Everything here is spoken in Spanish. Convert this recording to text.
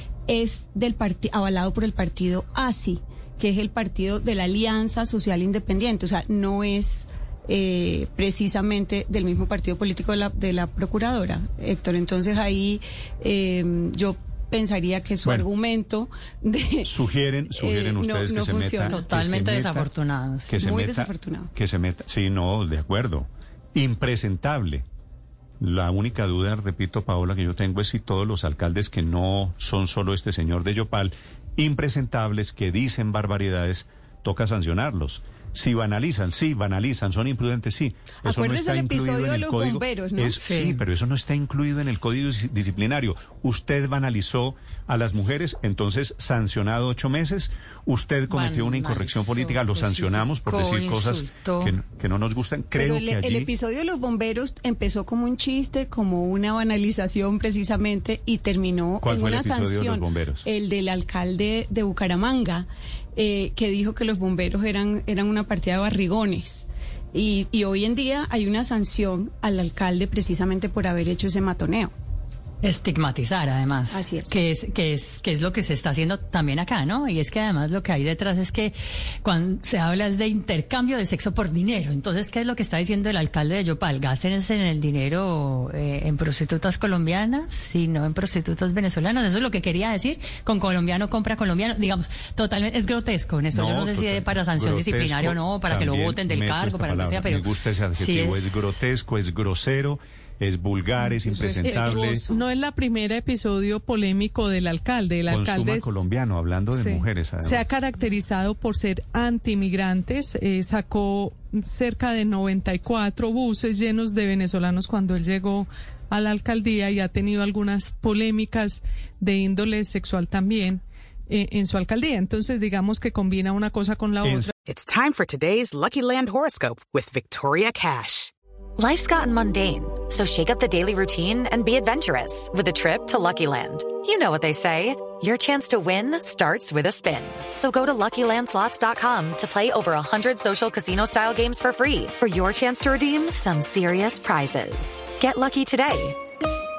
es del parti- avalado por el partido ASI, que es el partido de la Alianza Social Independiente. O sea, no es eh, precisamente del mismo partido político de la, de la procuradora, Héctor. Entonces ahí eh, yo pensaría que su Bueno. argumento de Sugieren, sugieren eh, no- ustedes no que se funciona. meta. que Totalmente se meta- desafortunado, sí. Que se Muy meta- desafortunado. Que se meta. Sí, no, de acuerdo. Impresentable. La única duda, repito, Paola, que yo tengo es si todos los alcaldes que no son solo este señor de Yopal, impresentables, que dicen barbaridades, toca sancionarlos. Si banalizan, sí, banalizan, son imprudentes, sí. Eso Acuérdese está el episodio de los código. bomberos, ¿no? Es- sí. Sí. pero eso no está incluido en el código dis- disciplinario. Usted banalizó a las mujeres, entonces sancionado ocho meses. Usted cometió una incorrección política, lo sancionamos por decir cosas que, no- que no nos gustan. Creo Pero el, que allí... el episodio de los bomberos empezó como un chiste, como una banalización precisamente, y terminó ¿Cuál en fue el una episodio de los sanción. bomberos? El del alcalde de Bucaramanga, eh, que dijo que los bomberos eran, eran una partida de barrigones. Y, y hoy en día hay una sanción al alcalde precisamente por haber hecho ese matoneo. Estigmatizar, además. Así es. Que es, que es, que es lo que se está haciendo también acá, ¿no? Y es que además lo que hay detrás es que cuando se habla es de intercambio de sexo por dinero. Entonces, ¿qué es lo que está diciendo el alcalde de Yopal? Gástense en el dinero eh, en prostitutas colombianas y no en prostitutas venezolanas. Eso es lo que quería decir. Con colombiano compra colombiano. Digamos, totalmente, es grotesco, Néstor. Yo no sé si es para sanción grotesco, disciplinaria o no, para que lo voten del cargo, para lo que sea, pero. Me gusta ese sí adjetivo, es... grotesco, es grosero, es vulgar, es impresentable. No es la primera episodio polémico del alcalde. El alcalde es- colombiano, hablando de Sí. mujeres. además. Se ha caracterizado por ser antimigrantes. eh, sacó cerca de 94 buses llenos de venezolanos cuando él llegó a la alcaldía y ha tenido algunas polémicas de índole sexual también eh, en su alcaldía. Entonces, digamos que combina una cosa con la otra. It's time for today's Lucky Land horoscope with Victoria Cash. Life's gotten mundane, so shake up the daily routine and be adventurous with a trip to Lucky Land. You know what they say. Your chance to win starts with a spin. So go to LuckyLandSlots.com to play over 100 social casino-style games for free for your chance to redeem some serious prizes. Get lucky today